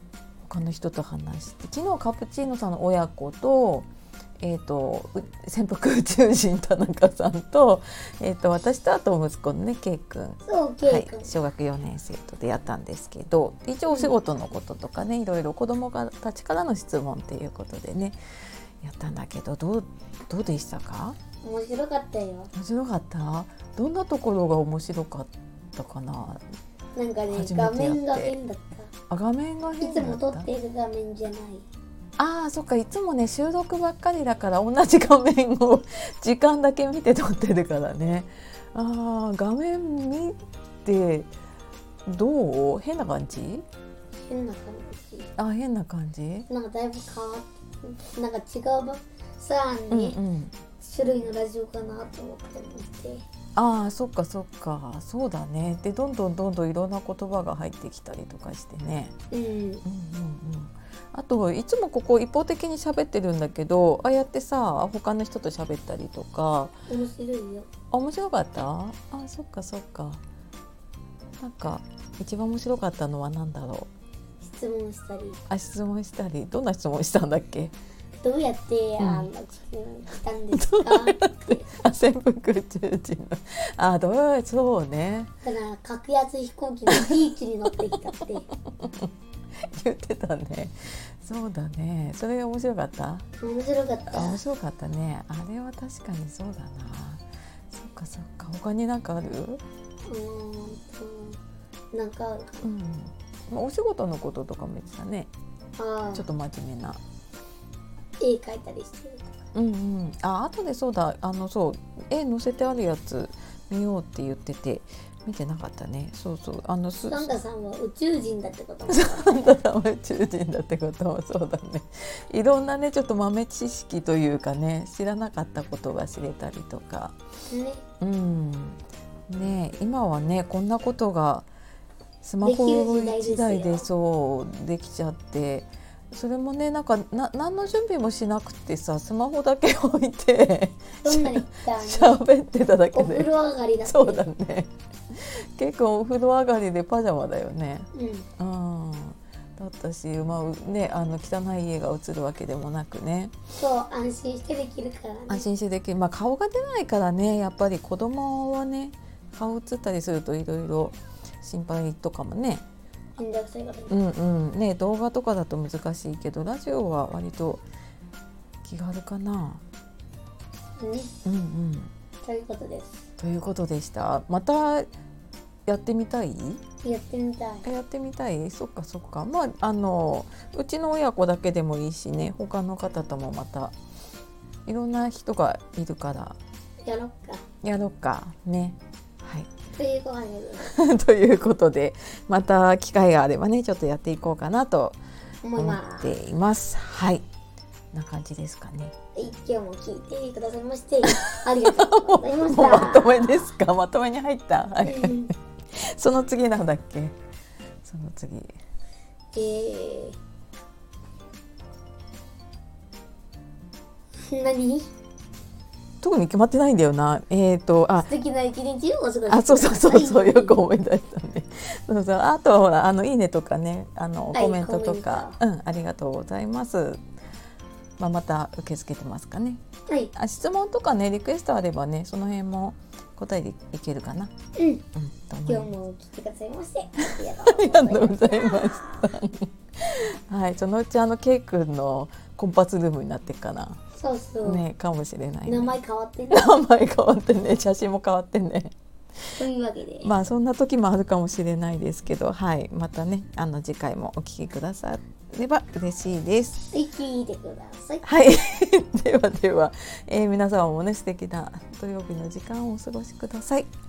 他の人と話して昨日カプチーノさんの親子と,、えー、とう潜伏宇宙人田中さんと,、えー、と私とあと息子のねケイ君そう、ケはイいくん。、小学4年生と出会ったんですけど一応お仕事のこととかねいろいろ子どもたちからの質問っていうことでねやったんだけどどうどうでしたか面白かったよ。面白かったどんなところが面白かったかななんかね、初めてやっ画て面が変だっあ画面がた。い変つだもっ撮たっている画面じゃない。ああそっかいつもね収録ばっかりだから同じ画面を 時間だけ見て撮ってるからねああ画面見てどう変な感じ変な感じ。あ変な感じなんかだいぶ変わっなんか違うば、さらうんうにん種類のラジオかなと思って思って。ああそっかそっかそうだねでどんどんどんどんいろんな言葉が入ってきたりとかしてね、うん。うんうんうん、あといつもここ一方的に喋ってるんだけどああやってさ他の人と喋ったりとか面白いよ。あ面白かったあそっかそっかなんか一番面白かったのは何だろう質問したり。あ質問したりどんな質問したんだっけどうやって、んあの地球に来たんです かだかあ潜伏宇宙人のあどうそうねら格安飛行機のビーチに乗ってきたって言ってたねそうだねそれ面白かった面白かっあ面た白かったねあれは確かにそうだなそっかそっか他になんかあるうーんとなんかうんまあお仕事のこととかも言ってたねあちょっーと真面目な絵描いたりしてるうんうんああとでそうだあのそう絵載せてあるやつ見ようって言ってて見てなかったねそうそうあのす サンタさんは宇宙人だってこともサンタさんは宇宙人だってこともそうだねいろんなねちょっと豆知識というかね知らなかったことが知れたりとかねうん、ねえ今はねこんなことがスマホできる時時代代ですよでそうできちゃってそれもねなんかな何の準備もしなくてさスマホだけ置いてどんなに来たの喋ってただけお風で呂上がりだってそうだね結構お風呂上がりでパジャマだよね。うんうんだったし、まあうね、あの汚い家が映るわけでもなくねそう安心してできるからね安心してできる、まあ、顔が出ないからねやっぱり子供はね顔映ったりするといろいろ心配とかもね,、めんどくさいこうとにんうん、ね動画とかだと難しいけどラジオは割と気軽かな。ねうんうん、ということですということでしたまたやってみたいやってみたいやってみたいそっかそっかまああのうちの親子だけでもいいしね他の方ともまたいろんな人がいるからやろっかやろうかね。はいということ でということでまた機会があればねちょっとやっていこうかなと思い思まっすています。はいこんな感じですかね。はい今日も聞いてくださいましてありがとうございま しもうまた。とめですか。まとめに入った。はい。うんその次なんだっけ。その次。えー何素特に決まってないんだよな。えっ、とあ。敵な一日をお過ごしくださいあそうそうそうそうよく思い出したね。そうそうあとはほらあのいいねとかねあのはいコメントとか、うんありがとうございます。まあ、また受け付けてますかねはい。あ質問とかねリクエストあればねその辺も答えていけるかな、うん。うん、と思い今ます日もお聞きくださいまして、あありりががととううごござざいいます。ました。はい、そのうちあのケイ君のコンパツルームになってっかな、そうそう。ね、かもしれない、ね。名前変わってる。名前変わってね、写真も変わってね。というわけで、まあ、そんな時もあるかもしれないですけど、はい、またね、あの次回もお聞きくだされば嬉しいです。ぜひ聞いてください。はい、 ではでは、えー皆様もね、素敵な土曜日の時間をお過ごしください。